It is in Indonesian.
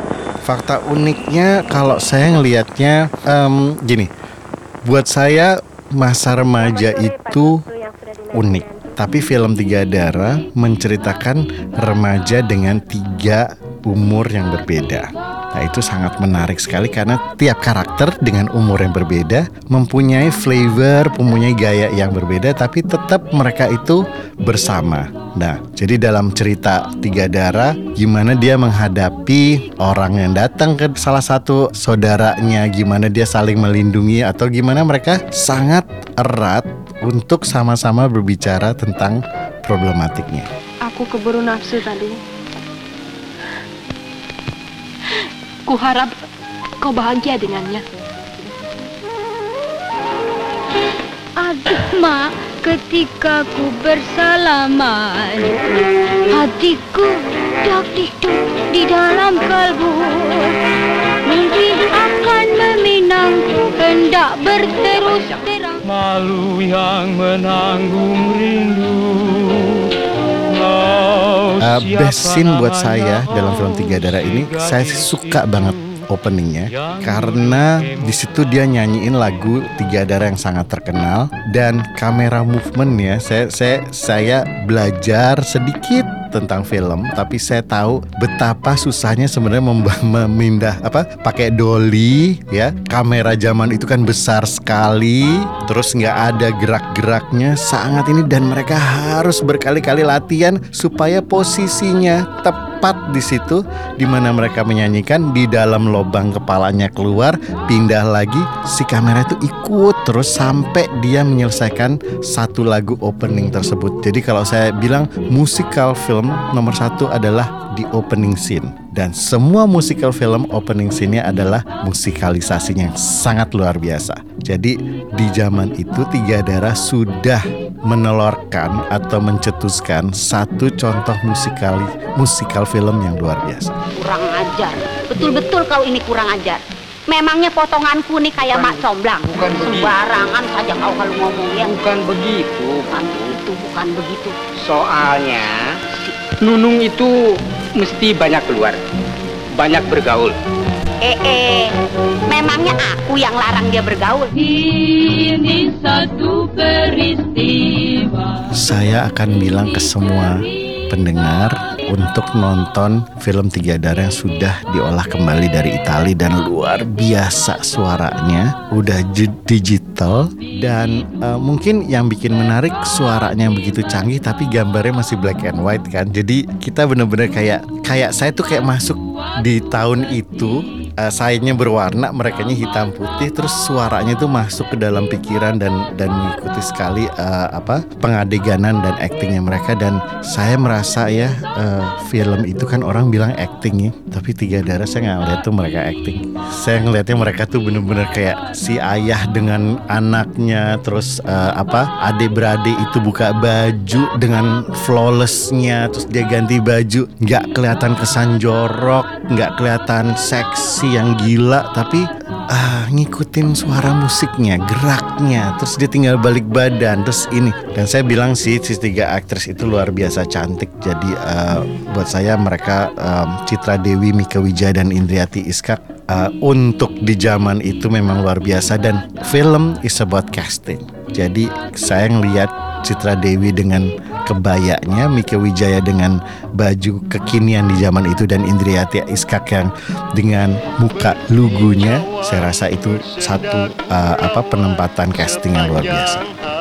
Fakta uniknya kalau saya ngelihatnya em, gini, buat saya masa remaja itu unik. Tapi film Tiga Darah menceritakan remaja dengan tiga umur yang berbeda. Nah itu sangat menarik sekali karena tiap karakter dengan umur yang berbeda mempunyai flavor, mempunyai gaya yang berbeda tapi tetap mereka itu bersama. Nah jadi dalam cerita Tiga Darah gimana dia menghadapi orang yang datang ke salah satu saudaranya, gimana dia saling melindungi atau gimana mereka sangat erat untuk sama-sama berbicara tentang problematiknya. Aku keburu nafsu tadi. Kuharap kau bahagia dengannya. Aduh, Mak, ketika ku bersalaman Hatiku dak dikduk di dalam kalbu. Mimpi akan meminang hendak berterus terang. Malu yang menanggung rindu Uh, best scene buat saya dalam film Tiga Darah ini saya suka banget openingnya karena di situ dia nyanyiin lagu Tiga Darah yang sangat terkenal dan kamera movementnya saya saya saya belajar sedikit tentang film tapi saya tahu betapa susahnya sebenarnya memindah apa pakai dolly ya. Kamera zaman itu kan besar sekali terus nggak ada gerak-geraknya sangat ini dan mereka harus berkali-kali latihan supaya posisinya tepat di situ di mana mereka menyanyikan di dalam lubang kepalanya keluar pindah lagi si kamera itu ikut terus sampai dia menyelesaikan satu lagu opening tersebut jadi kalau saya bilang musikal film nomor satu adalah di opening scene dan semua musikal film opening scene-nya adalah musikalisasinya yang sangat luar biasa. Jadi di zaman itu Tiga Darah sudah menelorkan atau mencetuskan satu contoh musikal musikal film yang luar biasa. Kurang ajar. Betul-betul kau ini kurang ajar. Memangnya potonganku nih kayak mak comblang. bukan begitu. Sembarangan saja kau kalau ngomong ya. Bukan begitu. Bukan begitu, bukan begitu. Soalnya Nunung itu mesti banyak keluar, banyak bergaul. Eh, eh, memangnya aku yang larang dia bergaul. Ini satu peristiwa Saya akan bilang ke semua pendengar untuk nonton film Tiga Darah yang sudah diolah kembali dari Italia dan luar biasa suaranya, udah digital dan eh, mungkin yang bikin menarik suaranya begitu canggih tapi gambarnya masih black and white kan. Jadi kita bener-bener kayak kayak saya tuh kayak masuk di tahun itu uh, sayanya berwarna, merekanya hitam putih, terus suaranya tuh masuk ke dalam pikiran dan dan mengikuti sekali uh, apa pengadeganan dan aktingnya mereka. Dan saya merasa ya uh, film itu kan orang bilang acting ya, tapi tiga darah saya nggak ngeliat tuh mereka acting. Saya ngeliatnya mereka tuh bener-bener kayak si ayah dengan anaknya, terus uh, apa adik beradik itu buka baju dengan flawlessnya, terus dia ganti baju, nggak kelihatan kesan jorok, nggak kelihatan seksi yang gila, tapi ah, ngikutin suara musiknya, geraknya, terus dia tinggal balik badan, terus ini. Dan saya bilang sih, si tiga aktris itu luar biasa cantik. Jadi eh, buat saya mereka em, Citra Dewi, Mika Wijaya dan Indriati Iskak eh, untuk di zaman itu memang luar biasa dan film is about casting. Jadi saya ngelihat Citra Dewi dengan kebayanya, Mika Wijaya dengan baju kekinian di zaman itu dan Indriati Iskak yang dengan muka lugunya, saya rasa itu satu uh, apa penempatan casting yang luar biasa.